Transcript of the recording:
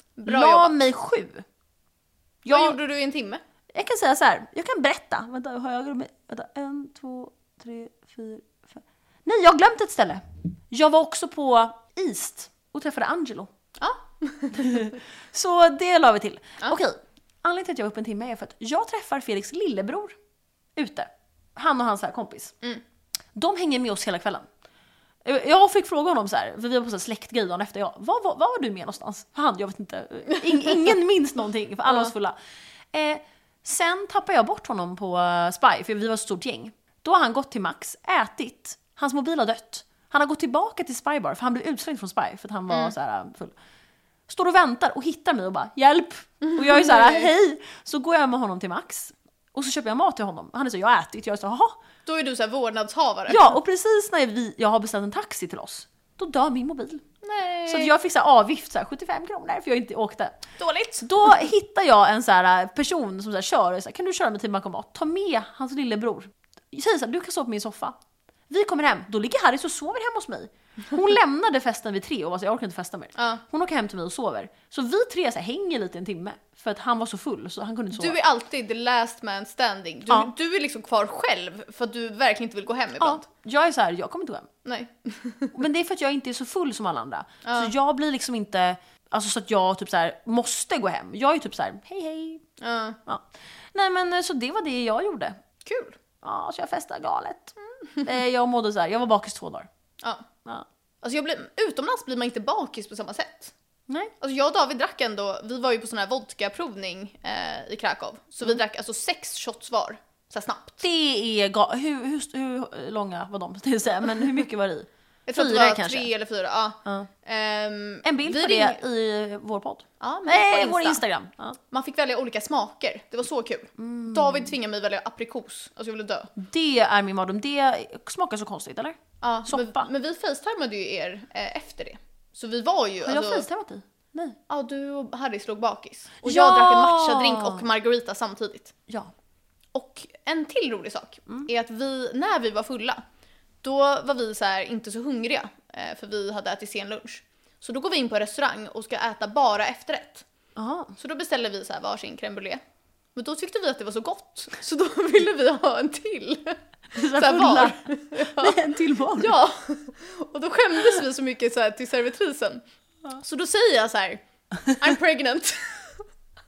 Bra La jobbat. mig sju. Vad Jag, gjorde du i en timme? jag kan säga så här, jag kan berätta. Vänta, har jag glömt? Vänta, en, två, tre, fyra, fem. Nej, jag har glömt ett ställe. Jag var också på East och träffade Angelo. Ja. Så det la vi till. Okej, anledningen till att jag var uppe en timme är för att jag träffar Felix lillebror ute. Han och hans här kompis. De hänger med oss hela kvällen. Jag fick fråga honom så här, för vi var på så här släktgrej dagen efter. Jag, vad, vad, vad var du med någonstans? Han, jag vet inte. In, ingen minns någonting, för alla var så fulla. Eh, sen tappade jag bort honom på eh, Spy, för vi var ett stort gäng. Då har han gått till Max, ätit, hans mobil har dött. Han har gått tillbaka till Spybar, för han blev utslängd från Spy, för att han var så här eh, full står och väntar och hittar mig och bara “hjälp”. Och jag är så här “hej”. Så går jag med honom till Max och så köper jag mat till honom. Han är så “jag har ätit”, jag är så “jaha”. Då är du så här vårdnadshavare. Ja, och precis när vi, jag har beställt en taxi till oss, då dör min mobil. Nej. Så att jag fick så här avgift, så här, 75 kronor, för jag inte åkte. Dåligt. Då hittar jag en så här eh, person som så här kör, och är så här, kan du köra mig till bankomat? Ta med hans lillebror. Jag säger så här, du kan sova på min soffa. Vi kommer hem, då ligger Harris och sover hemma hos mig. Hon lämnade festen vid tre och var så här, jag orkar inte festa mer. Ja. Hon åker hem till mig och sover. Så vi tre så här, hänger lite en timme. För att han var så full så han kunde inte sova. Du är alltid the last man standing. Du, Ja. du är liksom kvar själv för att du verkligen inte vill gå hem ja, ibland. jag är så här, jag kommer inte gå hem. Nej. Men det är för att jag inte är så full som alla andra. Så jag blir liksom inte, alltså så att jag typ så här, måste gå hem. Jag är typ så här, hej hej. Ja. Ja. Nej men eh, så det var det jag gjorde. Kul. Ja, så jag festade galet. Mm. Eh, jag mådde så här, jag var bakis två dagar. Ja. Ja. Alltså jag blir, utomlands blir man inte bakis på samma sätt. Nej. Alltså jag och David drack ändå, vi var ju på sån här vodkaprovning eh, i Krakow. Så Mm. vi drack alltså sex shots var. Så här snabbt. Det är ga- hur, hur, hur långa var de? tänkte jag säga, Men hur mycket var det i? Jag tror att Fyra det var kanske. tre eller fyra. Ja. Ja. Ehm, En bild vi på ring- det i vår podd. Ja, men Nej, på vår Insta. Instagram. Ja. Man fick välja olika smaker. Det var så kul. Mm. David tvingade mig välja aprikos. Alltså jag ville dö. Det är min mardröm. Det smakar så konstigt, eller? Ja, Soppa. Men, men vi facetimade ju er eh, efter det. Så vi var ju... Har jag alltså, facetimat dig? Nej. ja, du och Harry slog bakis. Ja! Och jag drack en matchadrink och margarita samtidigt. Ja. Och en till rolig sak Mm. är att vi, när vi var fulla, då var vi så här, inte så hungriga eh, för vi hade ätit sen lunch. Så då går vi in på en restaurang och ska äta bara efterrätt. Jaha. Så då beställde vi så här varsin crème brûlée. Men då tyckte vi att det var så gott, så då ville vi ha en till. Så här var. Nej, en till var. Ja, och då skämdes vi så mycket så här till servitrisen. Så då säger jag så här, I'm pregnant.